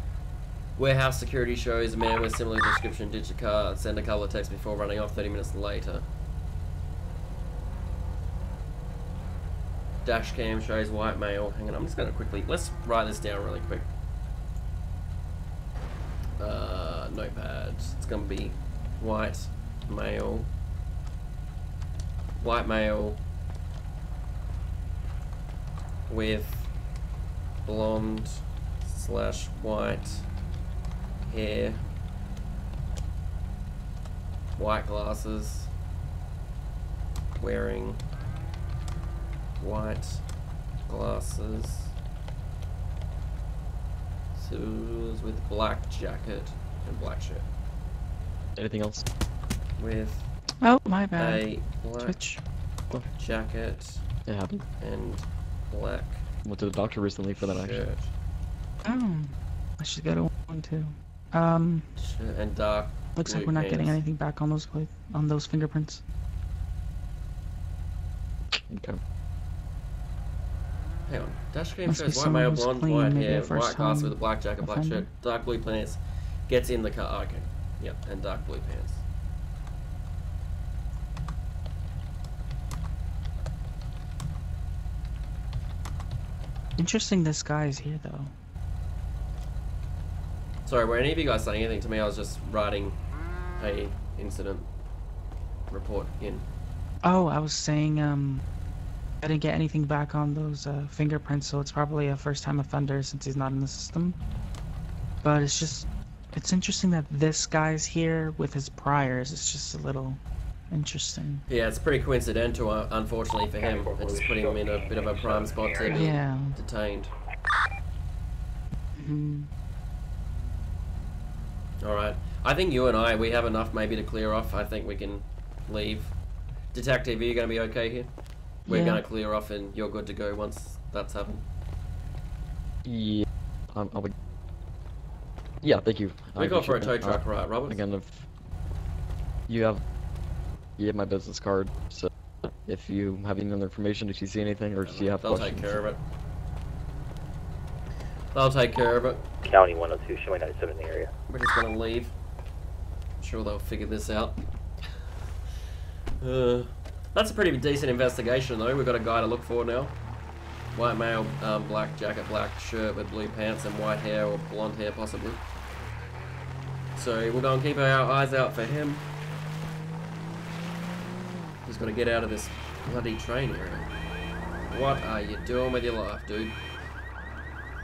Warehouse security shows a man with similar description ditch a car, send a couple of texts before running off 30 minutes later. Dash cam shows white male. Hang on, I'm just gonna quickly let's write this down really quick. uh, notepad. It's gonna be white male. White male with blonde slash white hair, white glasses, wearing white glasses, shoes with black jacket and black shirt, Anything else? with Oh, my bad. a black Twitch. jacket It happened. and black Went to the doctor recently for that actually. Oh, I should get a one too. Um, shirt and dark. looks like we're not getting anything back on those on those fingerprints. Okay. Hang on. Dash cam Must shows white male, blonde, white a hair, white glasses with a black jacket, black shirt, dark blue pants. Gets in the car. Oh, okay. Yep, and dark blue pants. Interesting. This guy is here though. Sorry, were any of you guys saying anything to me? I was just writing a incident report in. Oh, I was saying, um, I didn't get anything back on those uh, fingerprints, so it's probably a first-time offender since he's not in the system. But it's just, it's interesting that this guy's here with his priors. It's just a little interesting. Yeah, it's pretty coincidental, uh, unfortunately for him. It's putting him in a bit of a prime spot to be Yeah. detained. hmm Alright. I think you and I, we have enough maybe to clear off. I think we can leave. Detective, are you going to be okay here? We're Yeah. going to clear off and you're good to go once that's happened. Yeah. Um, I'll be... Yeah, thank you. I We go for a tow that. Uh, truck, right, Robert? Again, if you have you have my business card, so if you have any other information, if you see anything, or if you have They'll questions, take care of it. They'll take care of it. County 102, showing 97 in the area. We're just gonna leave. I'm sure they'll figure this out. Uh, that's a pretty decent investigation, though. We've got a guy to look for now. White male, um, black jacket, black shirt with blue pants, and white hair or blonde hair, possibly. So we'll go and keep our eyes out for him. He's got to get out of this bloody train area. What are you doing with your life, dude?